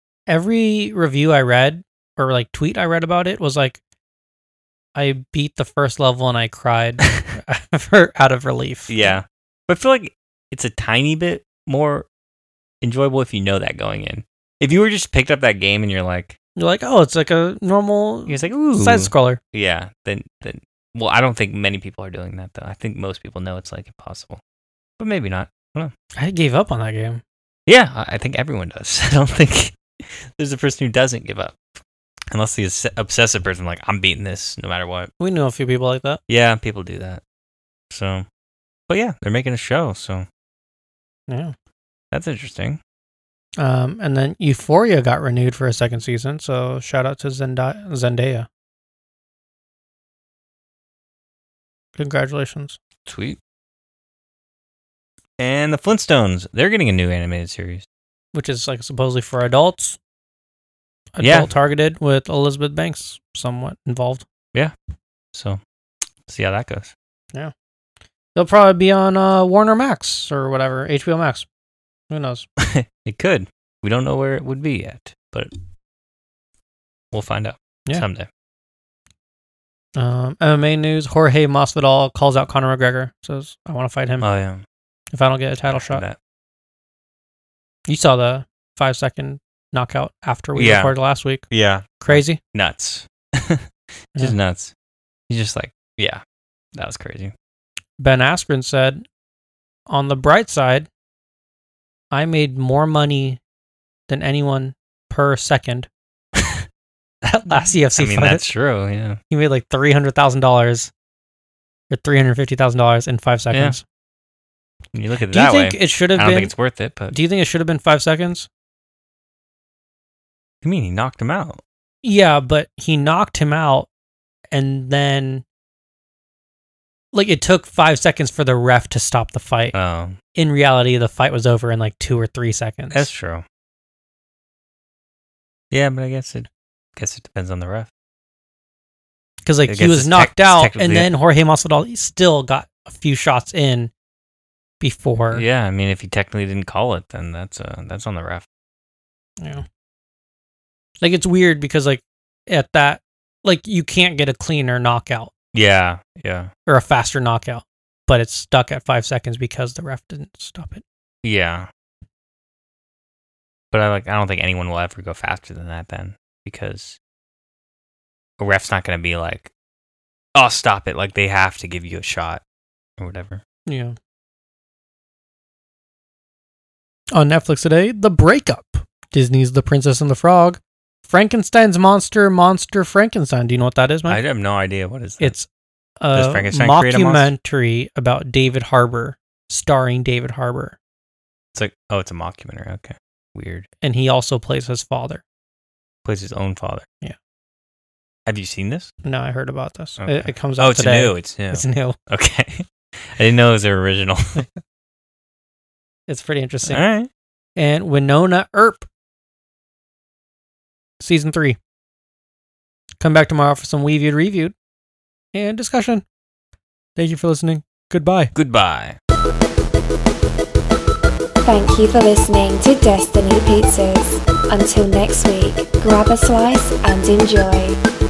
every review I read or like tweet I read about it was like, I beat the first level and I cried for, out of relief. Yeah. But I feel like it's a tiny bit more enjoyable if you know that going in. If you were just picked up that game and you're like, You're like, oh, it's like a normal you're just like, ooh, side scroller. yeah, then, then, well, I don't think many people are doing that though. I think most people know it's like impossible, but maybe not. I gave up on that game. Yeah, I, I think everyone does. I don't think there's a person who doesn't give up, unless the obs- obsessive person like, I'm beating this no matter what. We know a few people like that. Yeah, people do that. So, but yeah, they're making a show, so Yeah. that's interesting. Um, and then Euphoria got renewed for a second season. So shout out to Zendaya. Zendaya. Congratulations. Sweet. And the Flintstones, they're getting a new animated series. Which is like supposedly for adults. Adult Yeah. targeted with Elizabeth Banks somewhat involved. So see how that goes. They'll probably be on uh, Warner Max or whatever, HBO Max. Who knows? It could. We don't know where it would be yet, but we'll find out Yeah. someday. Um, MMA news: Jorge Masvidal calls out Conor McGregor. Says, "I want to fight him Oh yeah. if I don't get a title After Hmm. shot." that. You saw the five second knockout after we Yeah. recorded last week. Yeah. Crazy. Nuts. Yeah. Just nuts. He's just like, yeah, that was crazy. Ben Askren said, "On the bright side, I made more money than anyone per second at last E UFC Mm-hmm. I mean, fight. that's true. Yeah. He made like three hundred thousand dollars or three hundred fifty thousand dollars in five seconds. When you look at it Do you that way. think it should I have don't been? think it's worth it, but do you think it should have been five seconds? I mean, he knocked him out. Yeah, but he knocked him out, and then like it took five seconds for the ref to stop the fight. Oh, in reality, the fight was over in like two or three seconds. that's true. Yeah, but I guess it, guess it depends on the ref. because like I he guess was it's knocked tec- it's out, and technically- then Jorge Masvidal still got a few shots in before. Yeah, I mean, if he technically didn't call it, then that's uh, that's on the ref. Yeah. Like it's weird because like at that like you can't get a cleaner knockout Yeah, yeah, or a faster knockout. but it's stuck at five seconds because the ref didn't stop it. Yeah. But I like I don't think anyone will ever go faster than that then because a ref's not gonna be like, Oh stop it, like they have to give you a shot or whatever. Yeah. On Netflix today, The Breakup. Disney's The Princess and the Frog. Frankenstein's Monster, Monster Frankenstein. Do you know what that is, I Mike? have no idea what is that. It's a Frankenstein create a monster? mockumentary about David Harbour, starring David Harbour. it's like oh it's a mockumentary, okay. Weird. And he also plays his father. Plays his own father. Yeah. Have you seen this? No, I heard about this. Okay. It, it comes out Oh it's today. new, it's new. It's new. okay. I didn't know it was their original. It's pretty interesting. All right. And Winona Earp, season three. Come back tomorrow for some We Viewed Reviewed and discussion. Thank you for listening. Goodbye. Goodbye. Thank you for listening to Destiny Pizzas. Until next week, grab a slice and enjoy.